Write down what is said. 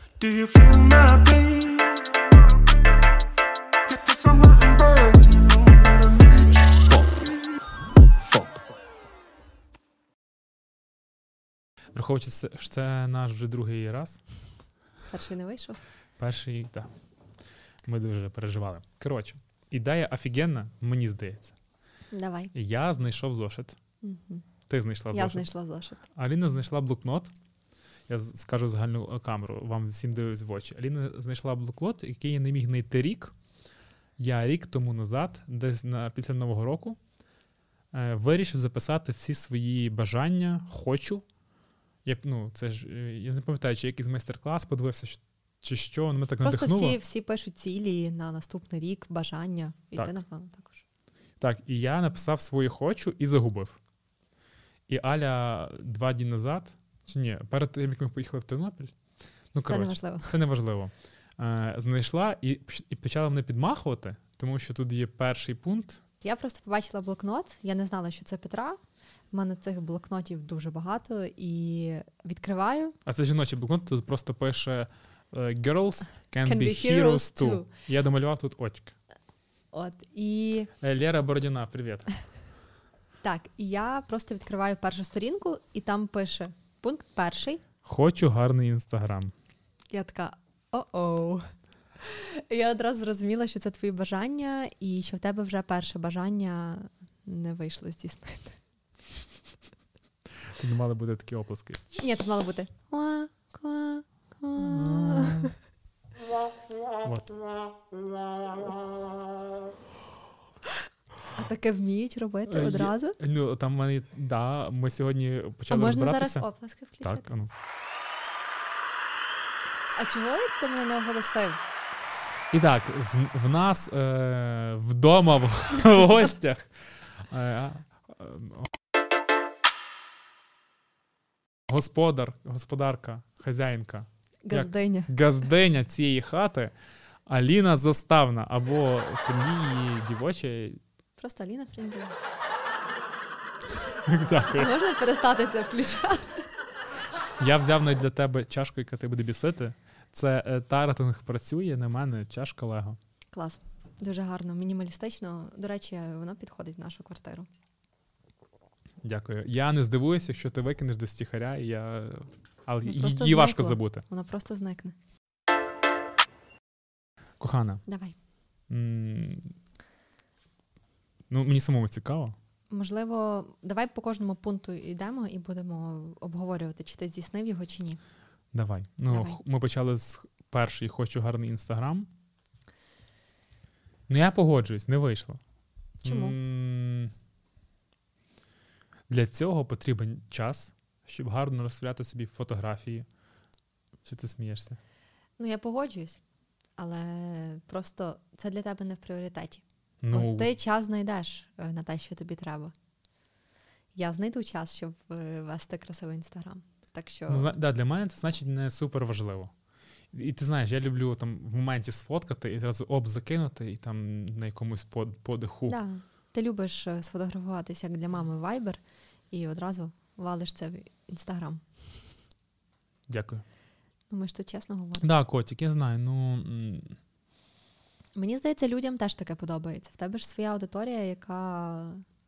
Do you feel my pain? Get this all up and burn. No matter Враховуючи, це- що це наш вже другий раз. Перший не вийшов. Перший, так. Ми дуже переживали. Коротше, ідея офігенна, мені здається. Давай. Я знайшов зошит. Мгм. Ти знайшла Я зошит. знайшла зошит. Аліна знайшла блокнот. Я з- скажу загальну е, камеру, вам всім дивлюсь в очі. Аліна знайшла блокнот, який я не міг знайти рік. Я рік тому назад, десь на, після Нового року, е, вирішив записати всі свої бажання, хочу. Я, б, ну, це ж, е, я не пам'ятаю, чи якийсь майстер-клас подивився, чи- чи що, воно мене так Просто надихнуло. всі, всі пишуть цілі на наступний рік, бажання. І Так. ти, напевно, також. Так, і я написав своє хочу і загубив. І Аля два дні назад, чи ні, перед тим, як ми поїхали в Тернопіль, ну Це коротше, неважливо. це неважливо. Е, знайшла і, пш- і почала мене підмахувати, тому що тут є перший пункт. Я просто побачила блокнот, я не знала, що це Петра. У мене цих блокнотів дуже багато і відкриваю. А це жіночий блокнот, тут просто пише е, Girls can, Can be be, heroes, heroes too. too. Я домалював тут очки. От і Е, Лера Бородіна, привіт. так, і я просто відкриваю першу сторінку, і там пише пункт перший. Хочу гарний інстаграм. Я така о-оу. Я одразу зрозуміла, що це твої бажання, і що в тебе вже перше бажання не вийшло здійснити. Тут не мали бути такі оплески. Ні, тут мало бути. Ква, ква, ква. От. А таке вміють робити Е, є- одразу. Ну, там в мене, да, ми сьогодні А почали можна розбиратися. зараз оплески включити? так, а ну. А чого ти мене не оголосив? І так, з- в нас е, вдома в в гостях. е, а, е, Господар, господарка, хазяїнка, Газдиня. газденя цієї хати Аліна Заставна або фрії дівочі. Просто Аліна Фріндлі. Дякую. Можна перестати це включати? Я взяв не для тебе чашку, яка тебе буде бісити. Це е, таратинг працює на мене, чашка Лего. Клас. Дуже гарно, мінімалістично. До речі, воно підходить в нашу квартиру. Дякую. Я не здивуюся, якщо ти викинеш до стіхаря, і я... але Ну, її просто її важко зникло. забути. Воно просто зникне. Кохана, Давай. м, ну мені самому цікаво. Можливо, давай по кожному пункту йдемо і будемо обговорювати, чи ти здійснив його, чи ні. Давай. Ну, Давай. х- ми почали з першої хочу гарний інстаграм. Ну, я погоджуюсь, не вийшло. Чому? М, Для цього потрібен час, щоб гарно розстріляти собі фотографії. Чи ти смієшся? Ну, я погоджуюсь, але просто це для тебе не в пріоритеті. Ну, От ти час знайдеш е, на те, що тобі треба. Я знайду час, щоб е, вести красивий інстаграм. Так що Ну, зна- да, для мене це значить не супер важливо. І ти знаєш, я люблю там в моменті сфоткати і одразу об закинути, і там на якомусь под- подиху. да, ти любиш е, сфотографуватися як для мами Viber і одразу валиш це в інстаграм. Дякую. Ну, ми ж тут чесно говоримо. Да, котик, я знаю. Ну м, Мені здається, людям теж таке подобається. В тебе ж своя аудиторія, яка